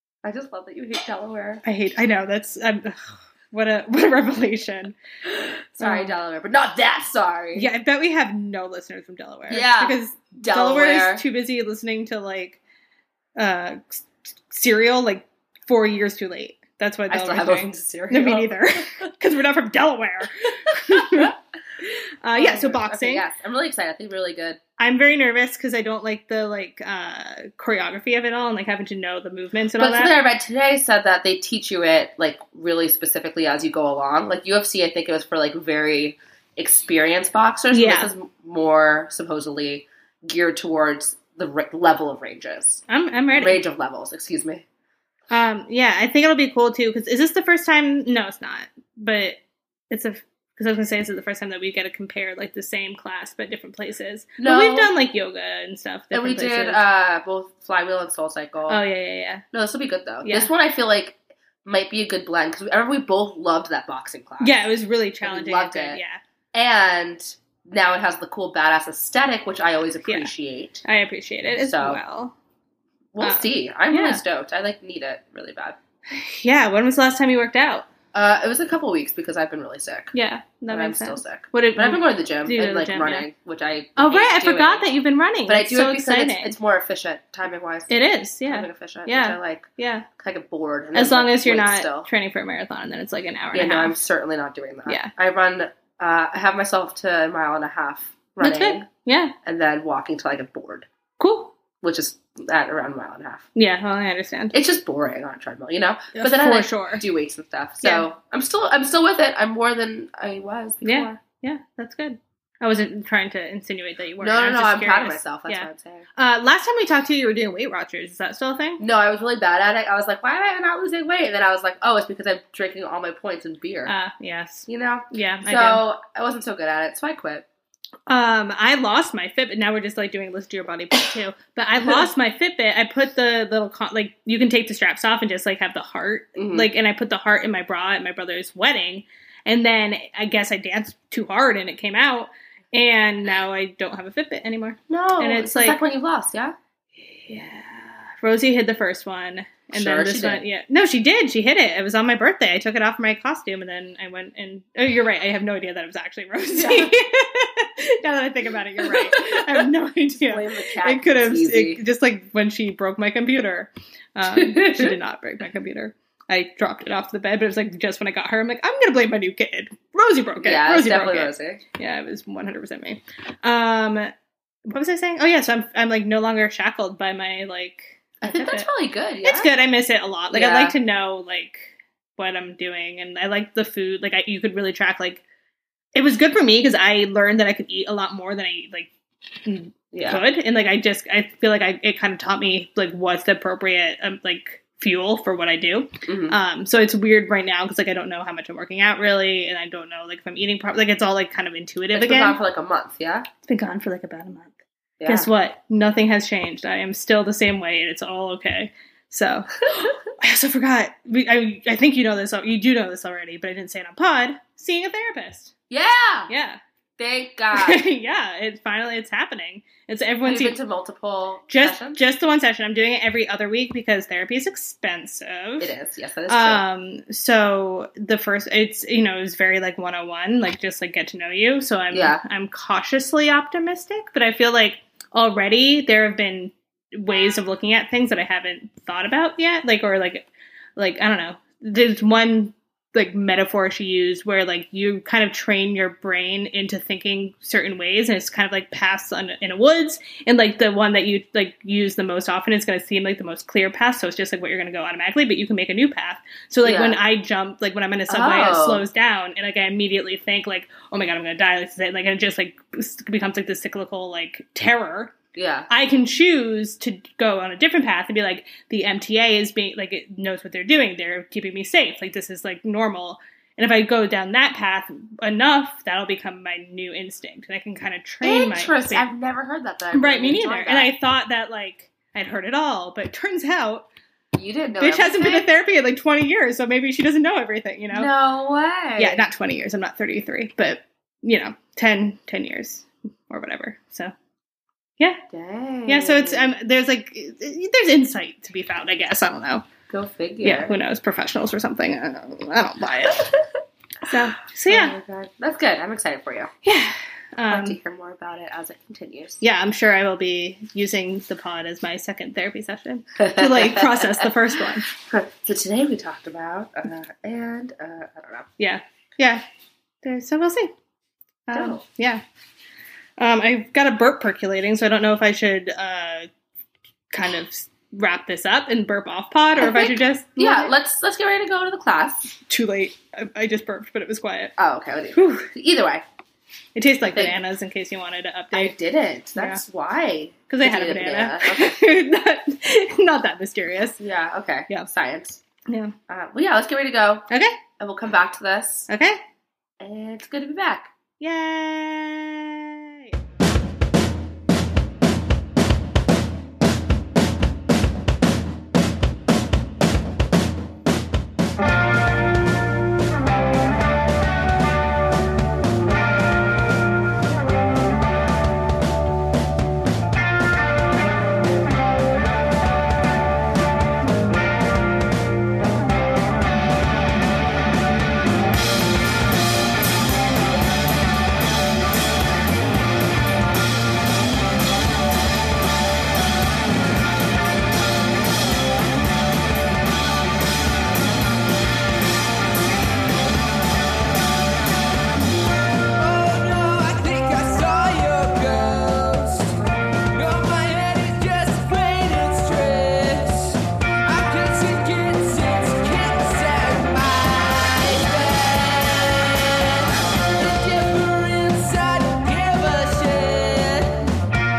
I just love that you hate Delaware. I hate. I know that's um, what a what a revelation. Sorry, Oh. Delaware, but not that sorry. Yeah, I bet we have no listeners from Delaware. Yeah. because Delaware, Delaware. is too busy listening to like uh s- serial like four years too late. That's why I still Delaware's have doing. a cereal. No, me neither. Because we're not from Delaware. uh, yeah, so boxing. Um, Oh, Okay, yes, I'm really excited. I think really good. I'm very nervous because I don't like the like uh, choreography of it all and like having to know the movements and But all something that. I read today said that they teach you it like really specifically as you go along. Like UFC, I think it was for like very experienced boxers. Yeah. Yeah. This is m- more supposedly geared towards the r- level of ranges, I'm I'm ready. range of levels. Excuse me. Um, yeah, I think it'll be cool too. Because is this the first time? No, it's not. But it's a because I was gonna say this is the first time that we get to compare like the same class but different places. No, No. we've done like yoga and stuff. And we different did places. uh, both flywheel and soul cycle. oh yeah, yeah, yeah. No, this will be good though. Yeah. This one I feel like might be a good blend because remember we both loved that boxing class. Yeah, it was really challenging. and loved good, it. Yeah, and now it has the cool badass aesthetic, which I always appreciate. I appreciate it as So. well. We'll Uh, see. I'm yeah. really stoked. I like need it really bad. Yeah, when was the last time you worked out? Uh, it was a couple weeks because I've been really sick. Yeah, that and I'm makes still sense. sick. What did, But I've been going to the gym Do you go to and the like gym, running, which I oh right, I hate forgot that doing. you've been running. But I That's do so it because it's- exciting. it's, more efficient timing wise. It is, yeah. timing efficient. Yeah. which I like. Yeah. 'cause I get bored. and As then, long like, as you're wait not still. training for a marathon and then it's like an hour Yeah, and no, a I'm half. certainly not doing that. Yeah. I run. Uh, I have myself to a mile and a half That's running, good. Yeah. and then walking till I get bored, Cool. which is at around a mile and a half. Yeah, well, I understand. It's just boring on a treadmill, you know. For But then I like sure. do weights and stuff. So Yeah. I'm still I'm still with it. I'm more than I was before. Yeah. Yeah, that's good. I wasn't trying to insinuate that you No, were. no, no. I'm proud of curious. myself. That's yeah. what I'm saying. Uh, last time we talked to you, you were doing Weight Watchers. Is that still a thing? No, I was really bad at it. I was like, why am I not losing weight? And then I was like, oh, it's because I'm drinking all my points in beer. Uh, yes. you know. Yeah, So I did. I, wasn't so good at it, so I quit. Um, I lost my Fitbit. Now we're just like doing list to your body part two. But I lost my Fitbit. I put the little con- like you can take the straps off and just like have the heart Mhm. like, and I put the heart in my bra at my brother's wedding, and then I guess I danced too hard and it came out, and now I don't have a Fitbit anymore. no, and and it's it's the like- second one you've lost, yeah. Yeah, Rosie hid the first one, and Sure then this she one. did. Yeah, no, she did. She hid it. It was on my birthday. I took it off my costume, and then I went and. Oh, you're right. I have no idea that it was actually Rosie. Yeah. now that I think about it, you're right. I have no idea. Blame the cat. It could have It's easy. it, just like when she broke my computer. Um, she did not break my computer. I dropped it off the bed, but it was like just when I got her, I'm like, I'm gonna blame my new kid. Rosie broke it. yeah, it's Rosie broke definitely it. Rosie. Yeah, it was 100 percent me. Um, what was I saying? Oh yeah, so I'm I'm like no longer shackled by my like. I think that's Fitbit. probably good. Yeah, It's good. I miss it a lot. Like I Yeah. like to know like what I'm doing, and I like the food. Like I, you could really track like. It was good for me because I learned that I could eat a lot more than I like Yeah, could, and like I just I feel like I it kind of taught me like what's the appropriate um, like fuel for what I do. Mhm. Um, so it's weird right now because like I don't know how much I'm working out really, and I don't know like if I'm eating properly. Like it's all like kind of intuitive it's been again. gone for like a month. Yeah, It's been gone for like about a month. Yeah. Guess what? Nothing has changed. I am still the same way, and it's all okay. So I also forgot. we- I I think you know this. al- You do know this already, but I didn't say it on pod. Seeing a therapist. yeah. Yeah, Thank God. yeah. It's finally it's happening. It's everyone's Ah. We've been to multiple just sessions. just the one session. I'm doing it every other week because therapy is expensive. it is. Yes, that is true. Um, so the first, it's you know, it was very like 101, like just like get to know you. So I'm Yeah. I'm cautiously optimistic, but I feel like already there have been ways of looking at things that I haven't thought about yet, like or like like I don't know. There's one like metaphor she used where like you kind of train your brain into thinking certain ways and it's kind of like paths on, in a woods and like the one that you like use the most often is going to seem like the most clear path so it's just like what you're going to go automatically but you can make a new path so like Yeah. when i jump like when i'm in a subway Oh. it slows down and like i immediately think like oh my god i'm going to die like, and, like and it just like s- becomes like this cyclical like terror yeah. I can choose to go on a different path and be like, the MTA is being like it knows what they're doing. They're keeping me safe. Like this is like normal. And if I go down that path enough, that'll become my new instinct, and I can kind of train my Interest. thing. I've never heard that. Though. I Right, really me enjoyed neither. that. And I thought that like I'd heard it all, but turns out you didn't know. bitch hasn't been to everything? therapy in like twenty years, so maybe she doesn't know everything. You know? No way. Yeah, not twenty years. I'm not thirty three, but you know, 10, 10 years or whatever. So Dang. Yeah, so it's um, there's like there's insight to be found, I guess. I don't know. go figure. Yeah, who knows? Professionals or something. I don't, I don't buy it. So, so Oh yeah, my God. That's good. I'm excited for you. yeah, I'll have to um, hear more about it as it continues. yeah. I'm sure I will be using the pod as my second therapy session to like process the first one. so today we talked about uh, and uh, I don't know. Yeah, yeah. There- So we'll see. Um, Dope. Yeah. Um, I've got a burp percolating, so I don't know if I should uh, kind of wrap this up and burp off pod, or I if I think- should just Yeah, let's let's get ready to go to the class. too late. I, I just burped, but it was quiet. Oh, okay. we didn't- Whew. Either way, It tastes like Thank- bananas, in case you wanted to I update, didn't. That's why. because I You had a did banana. Okay. not, not that mysterious. Yeah. Okay. Yeah. Science. Yeah. Uh, well, yeah. Let's get ready to go, Okay. and we'll come back to this. Okay. And it's good to be back. Yay! Oh no, I think I saw your ghost. No, my head is just plain and stress. I can see kids and kids at my bed. The giver inside give a shit.